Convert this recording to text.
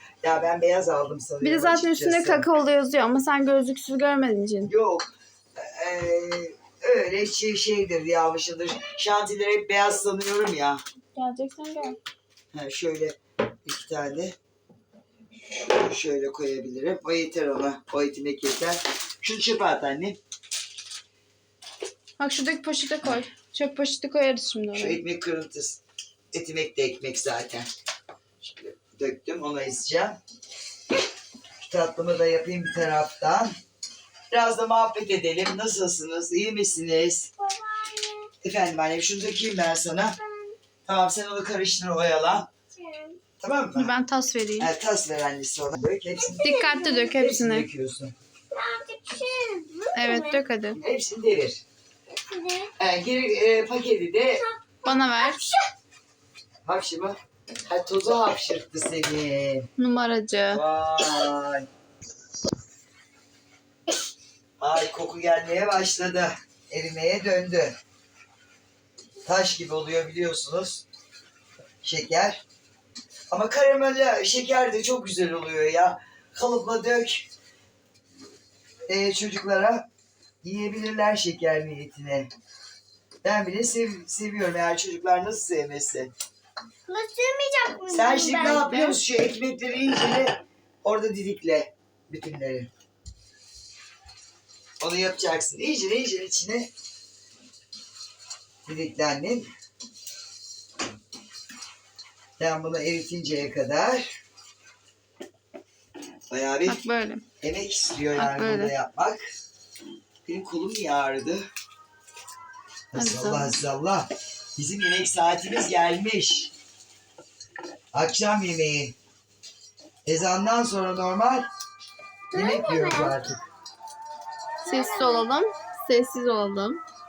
Ya ben beyaz aldım sanıyorum. bir de zaten üstünde açıkçası. kakaolu yazıyor ama sen gözlüksüz görmediğin için. Yok. Ee, öyle şey şeydir yağmışıdır. Şantileri hep beyaz sanıyorum ya. Geleceksen gel. Ha, şöyle iki tane Şöyle- şöyle koyabilirim. O yeter ona. O etimek yeter. Şunu çöpe at anne. Bak şuradaki poşete koy. Çöp poşeti koyarız şimdi Şu oraya. ekmek kırıntısı. Etimek de ekmek zaten. Şöyle döktüm. Onu ezeceğim. Şu tatlımı da yapayım bir taraftan. Biraz da muhabbet edelim. Nasılsınız? İyi misiniz? Babaanne. Efendim annem şunu dökeyim ben sana. Tamam sen onu karıştır oyala. Ben Tamam mı? Ben tas vereyim. Ha, tas ver annesi ona. Dök hepsini. Dikkatli dök Hepsini hepsini. döküyorsun. şey. Evet dök hadi. Hepsini devir. Hadi. Ha, geri e, paketi de Bana ver. hapşı mı? Ha, tozu hapşırttı seni. Numaracı. Vay. Ay koku gelmeye başladı. Erimeye döndü. Taş gibi oluyor biliyorsunuz. Şeker. Ama karamelle şeker de çok güzel oluyor ya. Kalıpla dök. Ee, çocuklara yiyebilirler şeker niyetine. Ben bile sev- seviyorum. Eğer çocuklar nasıl sevmesi. Ama sığmayacak mıyım Sen şimdi ne ben? yapıyorsun? Şu ekmekleri iyice orada didikle bütünleri. Onu yapacaksın. İyice iyice içine didikle annem. Ben bunu eritinceye kadar bayağı bir Bak böyle. emek istiyor Bak yani böyle. bunu yapmak. Benim kolum niye ağrıdı? Azallah. Allah Allah. Bizim yemek saatimiz gelmiş. Akşam yemeği. Ezandan sonra normal yemek yiyoruz artık. Sessiz olalım. Sessiz olalım.